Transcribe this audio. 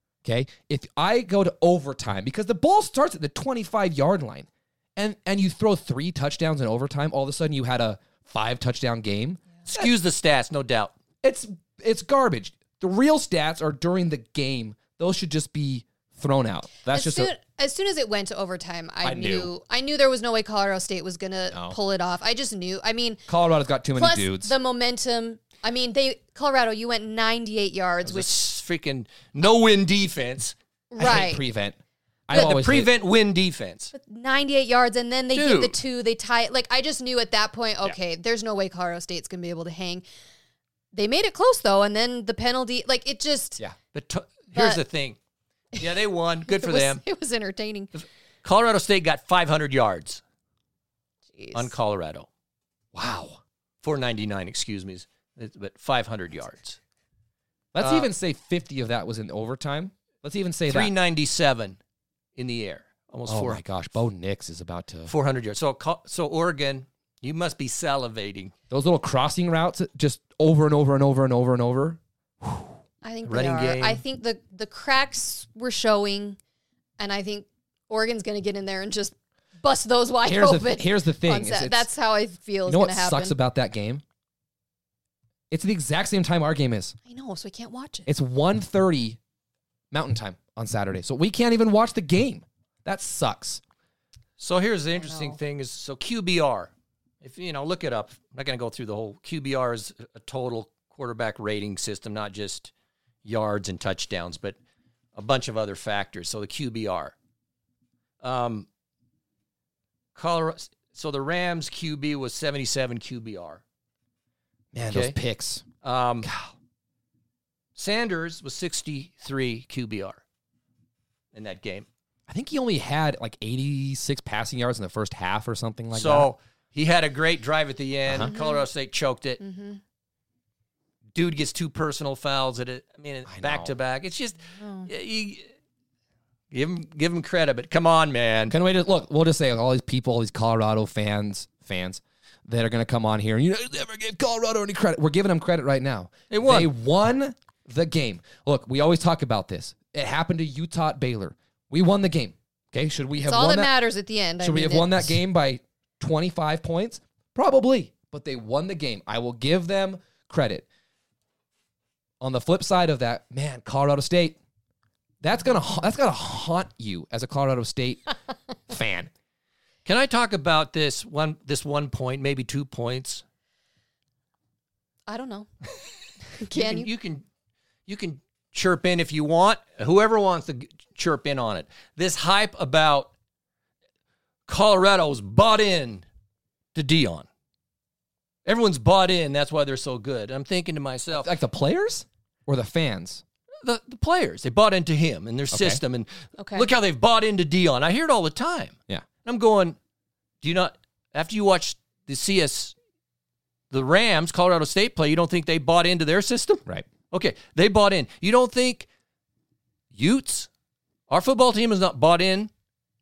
Okay, if I go to overtime because the ball starts at the 25 yard line, and and you throw three touchdowns in overtime, all of a sudden you had a five touchdown game. Excuse the stats, no doubt. It's it's garbage. The real stats are during the game. Those should just be thrown out. That's as just soon a, as soon as it went to overtime, I, I knew, knew. I knew there was no way Colorado State was gonna No. pull it off. I just knew. I mean, Colorado's got too many plus dudes. the momentum. I mean, they Colorado, you went 98 yards, It was which freaking no win defense. I hate right, prevent. I've the always hated- prevent win defense. 98 yards, and then they get the Dude. two. They tie it. Like, I just knew at that point, okay, there's no way Colorado State's going to be able to hang. They made it close, though, and then the penalty, like, it just. Yeah. But t- here's But- the thing. Yeah, they won. Good for it was, them. It was entertaining. Colorado State got 500 yards Jeez. on Colorado. Wow. 499, excuse me, but 500 yards. Let's Uh, even say 50 of that was in overtime. Let's even say that. 397 in the air. Almost Oh four- my gosh, Bo Nix is about to. 400 yards. So Col- so Oregon, you must be salivating. Those little crossing routes, just over and over and over and over and over. I think they Running are. I game. think the the cracks were showing, and I think Oregon's going to get in there and just bust those wide Here's the, open. th- here's the on thing. is Sat- it's- That's how I feel you is know going what to happen. sucks about that game? It's the exact same time our game is. I know, so I can't watch it. It's 1.30 Mountain Time on Saturday. So we can't even watch the game. That sucks. So here's the interesting know. thing is so QBR. If you know, look it up. I'm not going to go through the whole QBR is a total quarterback rating system, not just yards and touchdowns, but a bunch of other factors. So the QBR. Um Colorado so the Rams QB was 77 QBR. Man, those Okay. picks. Um, Sanders was 63 QBR in that game. I think he only had like 86 passing yards in the first half or something like that. Uh-huh. so he had a great drive at the end. Colorado State choked it. Mm-hmm. Dude gets two personal fouls at it. I mean, I back know. to back. It's just y- you, give him give him credit, but come on, man. Can we just look? We'll just say all these people, all these Colorado fans, fans that are going to come on here. You know, never give Colorado any credit. We're giving them credit right now. They won. They won the game. Look, we always talk about this. It happened to Utah at Baylor. We won the game. Okay, should we have It's all won that, matters at the end. I Should we mean, have won it's- that game by 25 points? Probably, but they won the game. I will give them credit. On the flip side of that, man, Colorado State, that's gonna ha- that's gonna haunt you as a Colorado State fan. Can I talk about this one this one point, maybe two points? I don't know. Can you? you can you can chirp in if you want whoever wants to g- chirp in on it this hype about colorado's bought in to dion everyone's bought in that's why they're so good i'm thinking to myself Like the players or the fans. the, the players they bought into him and their system and Okay. look how they've bought into dion i hear it all the time Yeah, and I'm going, do you not, after you watch the CS, the Rams, Colorado State play, you don't think they bought into their system? right. Okay, they bought in. You don't think Utes, our football team is not bought in